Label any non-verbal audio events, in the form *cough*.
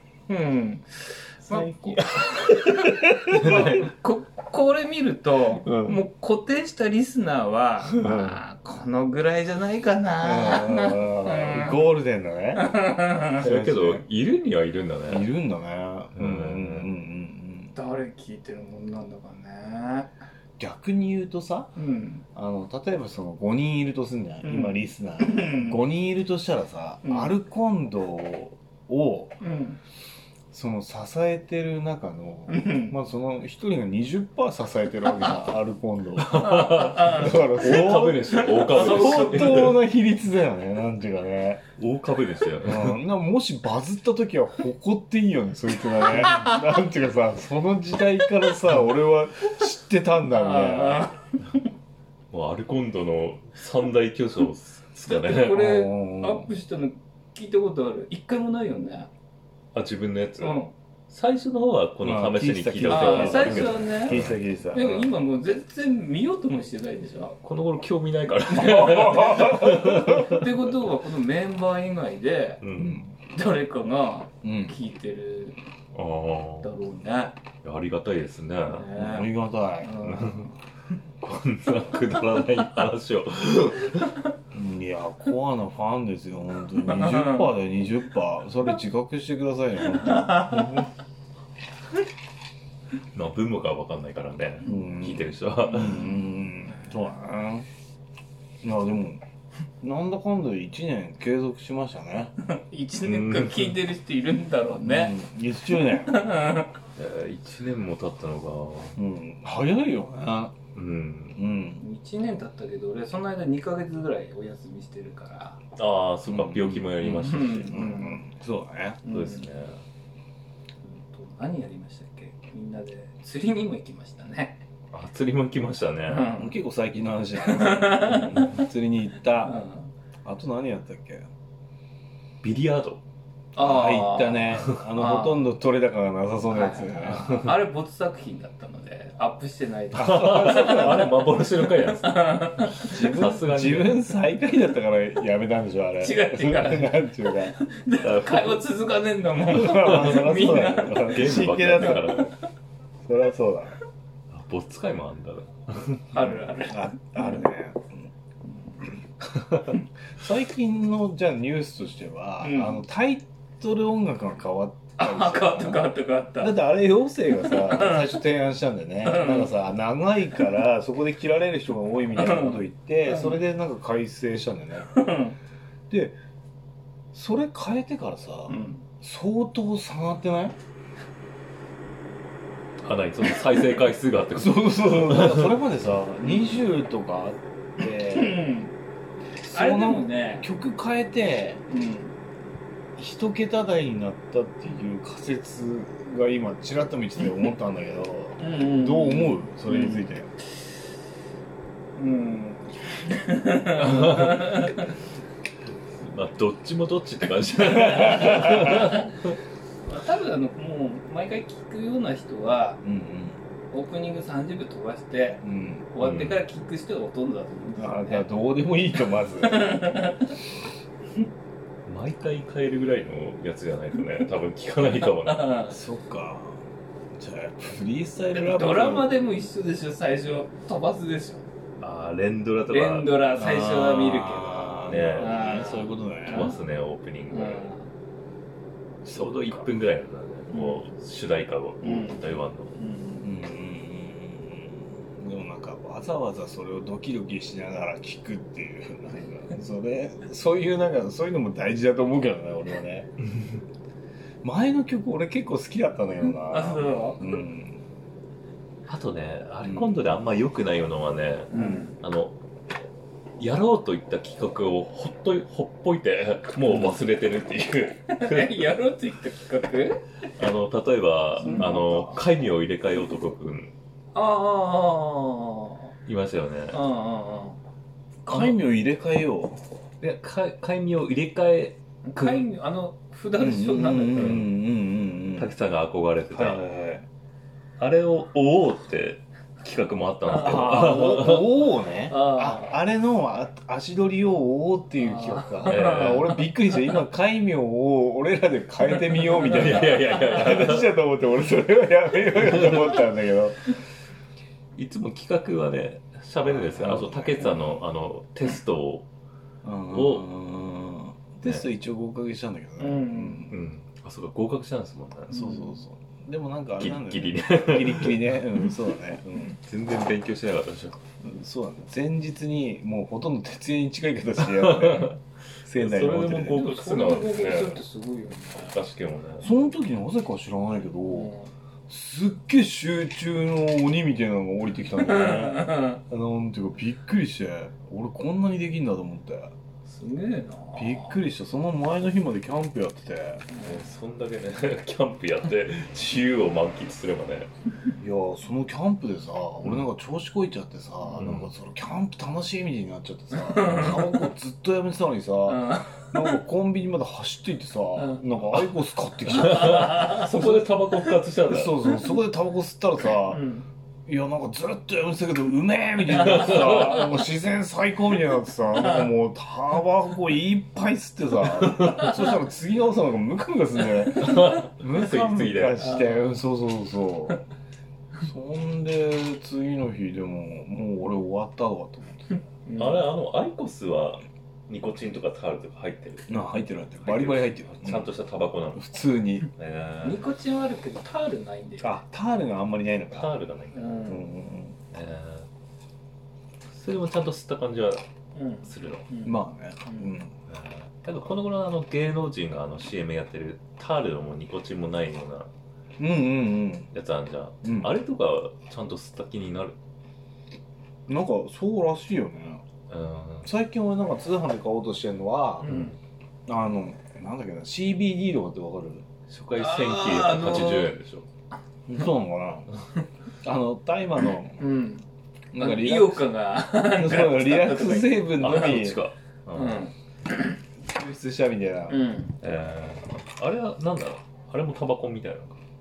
うんまあ最近こ *laughs* これ見ると、うんもう固定したリスナーは、んまあこのぐらいじゃないか *laughs* な、うんゴールデンだねだけどいるにはいるんだいねるんだねうんうんうんうん誰聞いてるもんなんだかね逆に言うとさうんあの例えばその5人いるとすんじゃない、うん今リスナ *laughs* ー5人いるとしたらさ、うんアルコンドをうんその支えてる中の、うんまあその1人が20%支えてるわけじゃんアルコンドをだかあらあ相大株主大株相主当な比率だよねなんていうかね、大株主だようん、ねなんかもしバズった時は誇っていいよねそいつがねなんていうかさその時代からさ俺は知ってたんだみたいな。あもうアルコンドの三大巨匠っすかねこれうんアップしたの聞いたことある一回もないよねあ自分のやつ、うん最初の方はこの試しに聞いたことがああるあんだ最け初どはね聞いてた聞いてたでも今もう全然見ようともしてないでしょこの頃興味ないからね、 *laughs* ってことはこのメンバー以外でうん、誰かがうん聞いてるあだろうねあありがたいですねあねりがたい。こんなくだらない話をいや、コアなファンですよ、本当に。20%だよ、20%。それ自覚してくださいよ、本まあ分母が分かんないからね当に。聞いてる人はうんうんうん、そうだね。いや、でも、なんだかんだ1年継続しましたね。 1年間聞いてる人いるんだろうね、うん。1周年。えー1年も経ったのうん。早いよね。がうんうん。 1年経ったけど俺その間2ヶ月ぐらいお休みしてるからああそっかうん病気もやりましたし、うんうん。そうだね。そうですね、うんと何やりましたっけみんなで釣りにも行きましたねあ釣りも来ましたね、うん結構最近の話だね。うん釣りに行った。あと何やったっけビリヤードああ、行ったね。あの、あーほとんど取れ高がなさそうなやつだよね。ああれ没作品だったのでアップしてないですあれ幻の回なんです *laughs* か自分さすがに自分最下位だったからやめたんでしょあれ違う違うなんていうか会話続かねえんだもまあまあそりゃんみそんうだなよゲームばっ真剣かりだだったかかららそりゃそうだあボッツ回もあんだなあるあるああるね最近のじゃあニュースとしては、うんあのタイトル音楽が変わったあ変わった変わった変わっだったてあれ陽性が *laughs* さ最初提案したんだよねなんかさ長いからそこで切られる人が多いみたいなことを言ってうんそれでなんか改正したんだよねうんでそれ変えてからさ、うん相当下がってないあないその再生回数があって *laughs* ことそうそうなんかそれまでさ20とかあってあれでそのもね、曲変えてうん、一桁台になったっていう仮説が今ちらっと見てて思ったんだけどどうう、思うそれについてうん、まあどっちもどっちって感じだね多分あのもう毎回聞くような人はうんオープニング30分飛ばしてうんうん終わってから聞く人がほとんどだと思うんですあだよからね。どうでもいいとまず毎回変えるぐらいのやつじゃないとね多分聞かないかも *laughs* ねそっかじゃあフリースタイでルもラップドラマでも一緒でしょ最初飛ばすでしょああ連ドラとか連ドラ最初は見るけあーねえあーそういうことだ飛ばねすねオープニング、どちょうど1分ぐらいなんだね、もう主題歌を、うん台湾のうんうんうんうんでもなんかわざわざそれをドキドキしながら聞くっていうなんかそ *laughs* れそういうなんかそういうのも大事だと思うけどね俺はね前の曲俺結構好きだったんだけどうん。あなそうんあとねあれ今度であんま良くないのはね、う。うん。あのやろうといった企画をほっとい、ほっぽいて、もう忘れてるって *laughs* いう。 *laughs* やろうって言った企画あの、例えば、あそうなんだの、会議を入れ替え男くん、ああいましたよね。あああああ海名入れ替えよう。いや、会会議を入れ替え、あ会議あの札でしょうんうなんうんだっうんうん。は滝さんが憧れてた、いはいはい。あれを追おうって企画もあったんですけど、ああ、おおね。ああーあれのあ足取りを追おうっていう企画か。あーあ俺びっくりして、今、戒名を俺らで変えてみようみた *laughs* いいやいなやいやいやい *laughs* や、話だと思って、俺それはやめようよと思ったんだけど。いつも企画はね、喋るんですよ。あと、竹さんの、あの、テストを、うんテスト一応合格したんだけどね。うんうん。あ、そうか、合格したんですもんね。そうそうそう。でもなんかあギれなんリだギリね。ね。ギリギリね。うん、そうだね。うん *laughs* 全然勉強してなかったでしょ。うんそうだね。前日にもうほとんど徹夜に近い形でやって、仙台のホテル *laughs* それでもで。合格するのの合は格するってすごいよね確かもね。その時なぜか知らないけど、うすっげえ集中の鬼みたいなのが降りてきたんだよ *laughs* ね。んなんていうかびっくりして、俺こんなにできんだと思って。すげえなびっくりした。その前の日までキャンプやってて。いや、ねそんだけね、キャンプやって、自由を満喫すればね。そのキャンプでさ、俺なんか調子こいちゃってさ、うんなんかそのキャンプ楽しいみたいになっちゃってさ、タバコずっとやめてたのにさ、なんかコンビニまで走っていってさ、うんなんかアイコス買ってきちゃった。そこでタバコ復活したんだ。そうそう、そこでタバコ吸ったらうさ、んいや、なんかずっとやめてたけど、うめえみたいになって *laughs* さ、なんか自然最高みたいになってさ、なんかもうタバコいっぱい吸って *laughs* さ、そしたら次の朝なんかムカムカすんだよね。ムカムカして、うんそうそうそうそう。そんで、次の日でも、もう俺終わったわと思って。うんあれ、あの、アイコスは、ニコチンとかタールとか入ってる。な、入ってる入ってる。バリバリ入ってる。ちゃんとしたタバコなの。ね普通に。えニコチンはあるけどタールないんだよあ、タールがあんまりないのタか。ールがないんうだ。ねうんんうんえそれもちゃんと吸った感じはうんするの。うんまあね。うん。ただこの頃あの芸能人があの CM やってるタールのもニコチンもないようなうんうんやつあんじゃん、うん。うんあれとかちゃんと吸った気になるなんかそうらしいよねうん最近俺なんか通販で買おうとしてるのは、うんあのなんだっけな CBD とかってわか初回あー1980円でしょるそうなのかなあの大麻のうんなんかリ井ラック岡がスそうリラックス成分のあそっみち抽か、ううんん出したみたいな、うんえーあれはなんだろうあれもタバコみたいなのか